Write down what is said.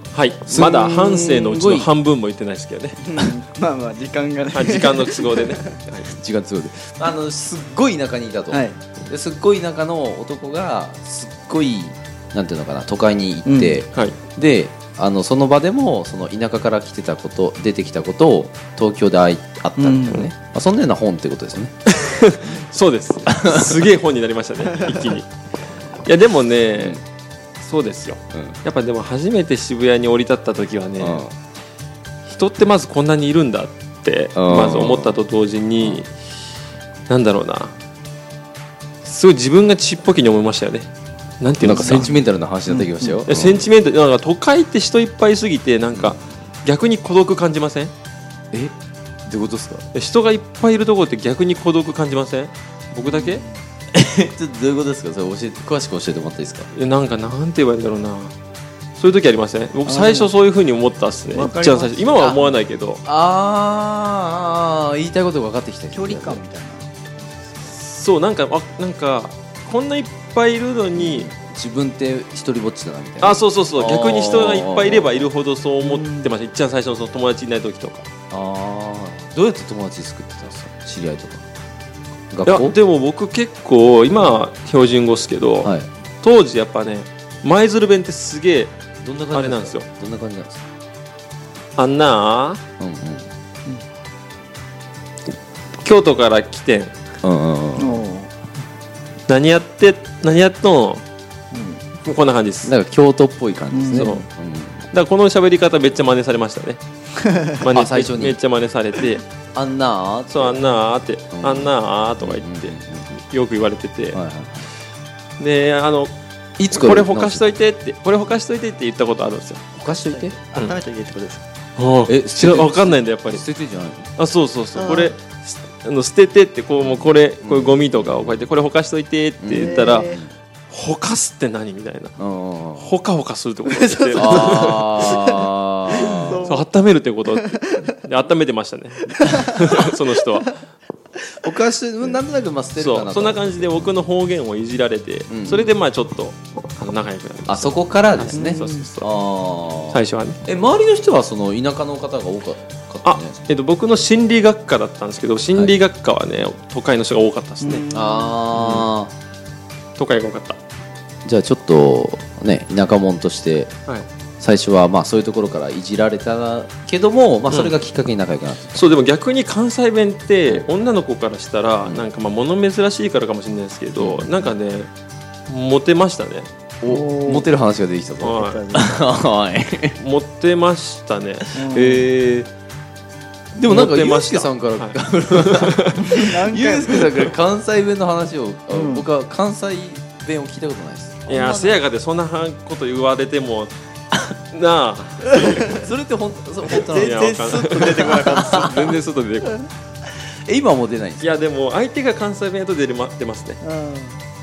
はいすんごいまだ半生のうちの半分も言ってないです けどねまあまあ時間がねあ時間の都合でね時間通であのすっごい田舎にいたと、はいですっごい田舎の男がすっごいなんていうのかな都会に行って、はいであのその場でもその田舎から来てたこと出てきたことを東京で会いあったみたいなね、うんまあ、そんなような本ってことですよねそうですすげえ本になりました ね一気にいやでもね、そうですよやっぱでも初めて渋谷に降り立った時はね、うん人ってまずこんなにいるんだってうんまず思ったと同時になんだろうなすごい自分がちっぽけに思いましたよねなんていなうのんかかなセンチメンタルな話になってきましたよ、いやセンチメントなんか都会って人いっぱいすぎてなんか逆に孤独感じませんえってことですか人がいっぱいいるところって逆に孤独感じません僕だけちょっとどういうことですかそれ教えて詳しく教えてもらっていいですかいやなんかなんて言えばいいんだろうなそういう時ありません僕最初そういうふうに思ったっすねわかります一番最初今は思わないけどあー言いたいことが分かってきた距離感みたいなそうなんかあなんかこんないっぱいいるのに自分って一人ぼっちだなみたいなあそうそうそうあー逆に人がいっぱいいればいるほどそう思ってました一番最初のその友達いない時とかあーどうやって友達作ってたんですか知り合いとかい学校やでも僕結構今は標準語っすけど、はい当時やっぱね舞鶴弁ってすげえどんなあれなんですよどんな感じなんですかあんなあうんうん京都から来てんうんうんうんおー何やって何やっうとんんもうこんな感じですだかなんか京都っぽい感じですね、うんそううんらこの喋り方めっちゃ真似されました ね真似あ最初にめっちゃ真似されてあんなーそうあんなあって、うんあんなあとか言って、うんうんよく言われてて、うんはいはであのいいつからこれほかしといてってこれほかしといてって言ったことあるんですよほかしといて温めていいってことですかええ知ら分かんないんだやっぱり捨ててじゃないのあそうそうそうあーこれすあの捨ててってこうもうこれこういうゴミとかをこうやってこれほかしといてって言ったらへー「ほかすって何?」みたいなうんうんうんほかほかするって ことですよあ ーそう温めるってことで温めてました ねその人はお菓子うんなんとなくまあ捨てるかそなうとそんな感じで僕の方言をいじられて、うんそれでまあちょっとあの仲良くなりまあしそこからですね、たそうそうそうああ、最初はねえ周りの人はその田舎の方が多かったあんじゃないですかえっと、僕の心理学科だったんですけど心理学科はね、都会の人が多かったですね、あ都会が多かっーじゃあちょっとね田舎者としてた、はい、最初はまあそういうところからいじられたけども、まあ、それがきっかけに仲良くなった、そうでも逆に関西弁って女の子からしたらなんかまあ物珍しいからかもしれないですけど、なんかねモテましたね、おモテる話が出てきたぞははいい、モテましたねうんえー、でもなんかモテユーまスしケたさんから、はいなんかユースケさんから関西弁の話を、あうん僕は関西弁を聞いたことないです いやせやかでそんなこと言われても なあそれって本当そう本当なの全然スッと出てこなかっ全然外出てこないえ今はもう出ないんですいやでも相手が関西弁だと出れま出ますねたうん